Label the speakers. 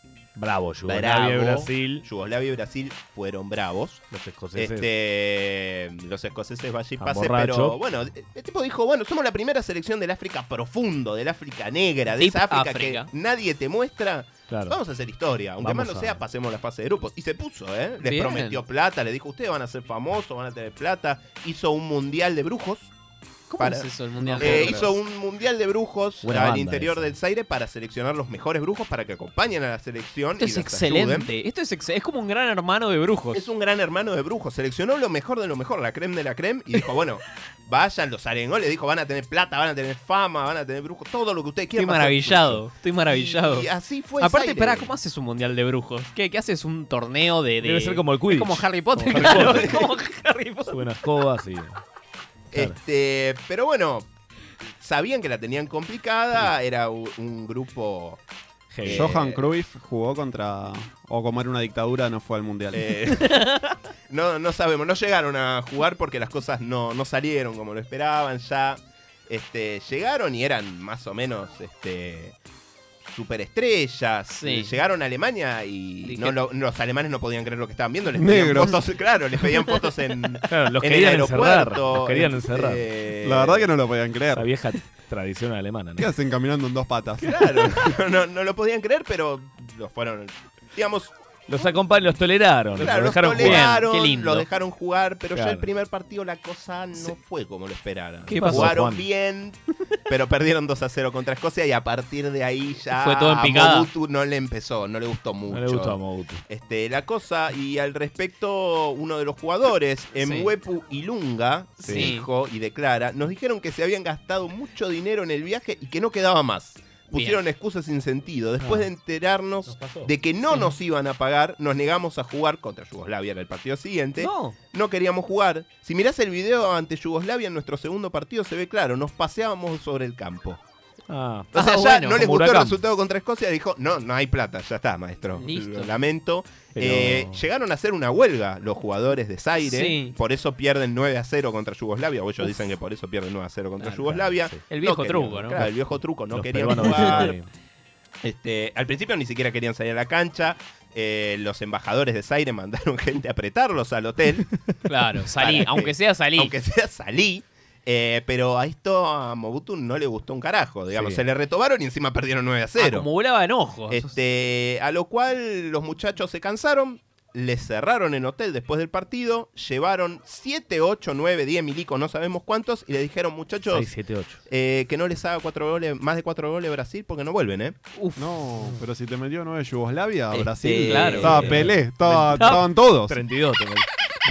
Speaker 1: Bravo, Yugoslavia y
Speaker 2: Bravo.
Speaker 1: Brasil.
Speaker 2: Yugoslavia y Brasil fueron bravos.
Speaker 1: Los escoceses.
Speaker 2: Este, los escoceses vaya y
Speaker 1: Tan
Speaker 2: pase,
Speaker 1: borracho.
Speaker 2: pero bueno, el tipo dijo, bueno, somos la primera selección del África profundo, del África negra, de
Speaker 3: Deep
Speaker 2: esa África
Speaker 3: África.
Speaker 2: que nadie te muestra.
Speaker 1: Claro.
Speaker 2: Vamos a hacer historia, aunque
Speaker 1: Vamos
Speaker 2: más no
Speaker 1: a-
Speaker 2: sea, pasemos la fase de grupos. Y se puso, ¿eh? Les
Speaker 3: Bien.
Speaker 2: prometió plata, les dijo, ustedes van a ser famosos, van a tener plata. Hizo un mundial de brujos.
Speaker 3: ¿Cómo
Speaker 2: para-
Speaker 3: es eso el mundial?
Speaker 2: Eh,
Speaker 3: de Honduras?
Speaker 2: hizo un mundial de brujos
Speaker 1: Buena
Speaker 2: al
Speaker 1: banda
Speaker 2: interior
Speaker 1: esa.
Speaker 2: del Zaire para seleccionar los mejores brujos para que acompañen a la selección.
Speaker 3: Esto
Speaker 2: y
Speaker 3: es
Speaker 2: los ayuden.
Speaker 3: excelente. Esto es, ex- es como un gran hermano de brujos.
Speaker 2: Es un gran hermano de brujos. Seleccionó lo mejor de lo mejor, la creme de la creme, y dijo, bueno, vayan, los arengó, le dijo, van a tener plata, van a tener fama, van a tener brujos, todo lo que ustedes
Speaker 3: Estoy
Speaker 2: quieran. va a ser
Speaker 3: maravillado,
Speaker 2: suyo.
Speaker 3: estoy maravillado.
Speaker 2: Y, y así fue.
Speaker 3: Aparte,
Speaker 2: Zaire.
Speaker 3: pará, ¿cómo haces un mundial de brujos? ¿Qué, qué haces? ¿Un torneo de, de-
Speaker 1: Debe ser como el
Speaker 3: Es
Speaker 1: Quidditch.
Speaker 3: como Harry Potter,
Speaker 1: Como Harry
Speaker 3: claro,
Speaker 1: Potter.
Speaker 3: es como Harry Potter.
Speaker 1: Suben las escobas y. Claro.
Speaker 2: Este, pero bueno, sabían que la tenían complicada, era u- un grupo...
Speaker 1: Heavy.
Speaker 2: eh,
Speaker 4: Johan Cruyff jugó contra. O como era una dictadura, no fue al mundial.
Speaker 2: Eh, no, no sabemos, no llegaron a jugar porque las cosas no, no salieron como lo esperaban. Ya este, llegaron y eran más o menos este, superestrellas. Eh,
Speaker 3: Sí.
Speaker 2: Llegaron a Alemania y
Speaker 3: Dije-
Speaker 2: no lo- los alemanes no podían creer lo que estaban viendo. Les
Speaker 4: Negros.
Speaker 2: pedían fotos, claro, les pedían fotos en,
Speaker 1: Claro, los
Speaker 2: en
Speaker 1: querían
Speaker 2: el
Speaker 1: encerrar.
Speaker 2: aeropuerto.
Speaker 1: Los querían
Speaker 2: este,
Speaker 1: encerrar.
Speaker 4: La verdad que no lo podían
Speaker 1: La
Speaker 4: creer.
Speaker 1: vieja tradición alemana,
Speaker 4: ¿Qué
Speaker 1: ¿no?
Speaker 4: hacen caminando en dos patas?
Speaker 2: Claro, no, no lo podían creer, pero los fueron. Digamos,
Speaker 1: Los acompañaron, los toleraron.
Speaker 2: Claro,
Speaker 1: los
Speaker 2: los
Speaker 1: dejaron jugar.
Speaker 2: toleraron,
Speaker 3: Bien, qué lindo.
Speaker 2: los dejaron jugar, pero ya
Speaker 1: Claro.
Speaker 2: el primer partido la cosa no fue como lo esperaban.
Speaker 1: ¿Qué pasó,
Speaker 2: Jugaron
Speaker 1: Juan?
Speaker 2: bien, pero perdieron 2 a 0 contra Escocia y a partir de ahí ya
Speaker 3: Fue todo en
Speaker 2: a
Speaker 3: picada.
Speaker 2: Mobutu no le empezó, no le gustó mucho.
Speaker 1: No le gustó a Mobutu.
Speaker 2: Este, la cosa, y al respecto, uno de los jugadores, Mwepu Ilunga,
Speaker 3: Sí.
Speaker 2: dijo y declara, nos dijeron que se habían gastado mucho dinero en el viaje y que no quedaba más. Pusieron excusas sin sentido. Después
Speaker 1: Ah.
Speaker 2: de enterarnos
Speaker 1: pasó.
Speaker 2: de que no nos iban a pagar, nos negamos a jugar contra Yugoslavia en el partido siguiente. No.
Speaker 3: No,
Speaker 2: queríamos jugar. Si mirás el video ante Yugoslavia en nuestro segundo partido, se ve claro, nos paseábamos sobre el campo.
Speaker 1: Ah,
Speaker 2: Entonces
Speaker 3: Ah,
Speaker 2: allá
Speaker 3: bueno,
Speaker 2: no les
Speaker 1: como
Speaker 2: gustó el
Speaker 1: Huracán.
Speaker 2: resultado contra Escocia, dijo, no, no hay plata, ya está, maestro.
Speaker 3: Listo.
Speaker 2: Lo lamento.
Speaker 1: Pero-
Speaker 2: Eh, llegaron a hacer una huelga los jugadores de Zaire,
Speaker 3: Sí.
Speaker 2: por eso pierden 9 a 0 contra Yugoslavia, o ellos dicen que por eso pierden 9 a 0 contra
Speaker 1: Claro,
Speaker 2: Yugoslavia.
Speaker 1: claro,
Speaker 3: el viejo
Speaker 2: querían-
Speaker 3: truco, ¿no?
Speaker 2: claro, el viejo truco, no
Speaker 1: los
Speaker 2: querían
Speaker 1: peruanos
Speaker 2: jugar.
Speaker 1: de-
Speaker 2: Este, al principio ni siquiera querían salir a la cancha. eh, los embajadores de Zaire mandaron gente a apretarlos al hotel,
Speaker 3: Claro, salí,
Speaker 2: Para que-
Speaker 3: aunque sea salí.
Speaker 2: aunque sea salí. eh, pero a esto a Mobutu no le gustó un carajo. Digamos,
Speaker 1: Sí. Ah,
Speaker 2: se le retomaron y encima perdieron 9 a 0.
Speaker 3: Acumulaba enojos.
Speaker 2: Este, a lo cual los muchachos se cansaron, les cerraron en hotel después del partido, llevaron 7, 8, 9, 10 milicos, no sabemos cuántos, y le dijeron, muchachos,
Speaker 1: 6, 7, 8.
Speaker 2: eh, que no les haga cuatro goles, más de 4 goles Brasil porque no vuelven, ¿eh?
Speaker 3: Uf.
Speaker 4: No, pero si te metió nueve Yugoslavia,
Speaker 2: Este,
Speaker 4: Brasil.
Speaker 3: claro.
Speaker 4: Estaba Pelé, estaba- estaban todos.
Speaker 1: 32 tengo.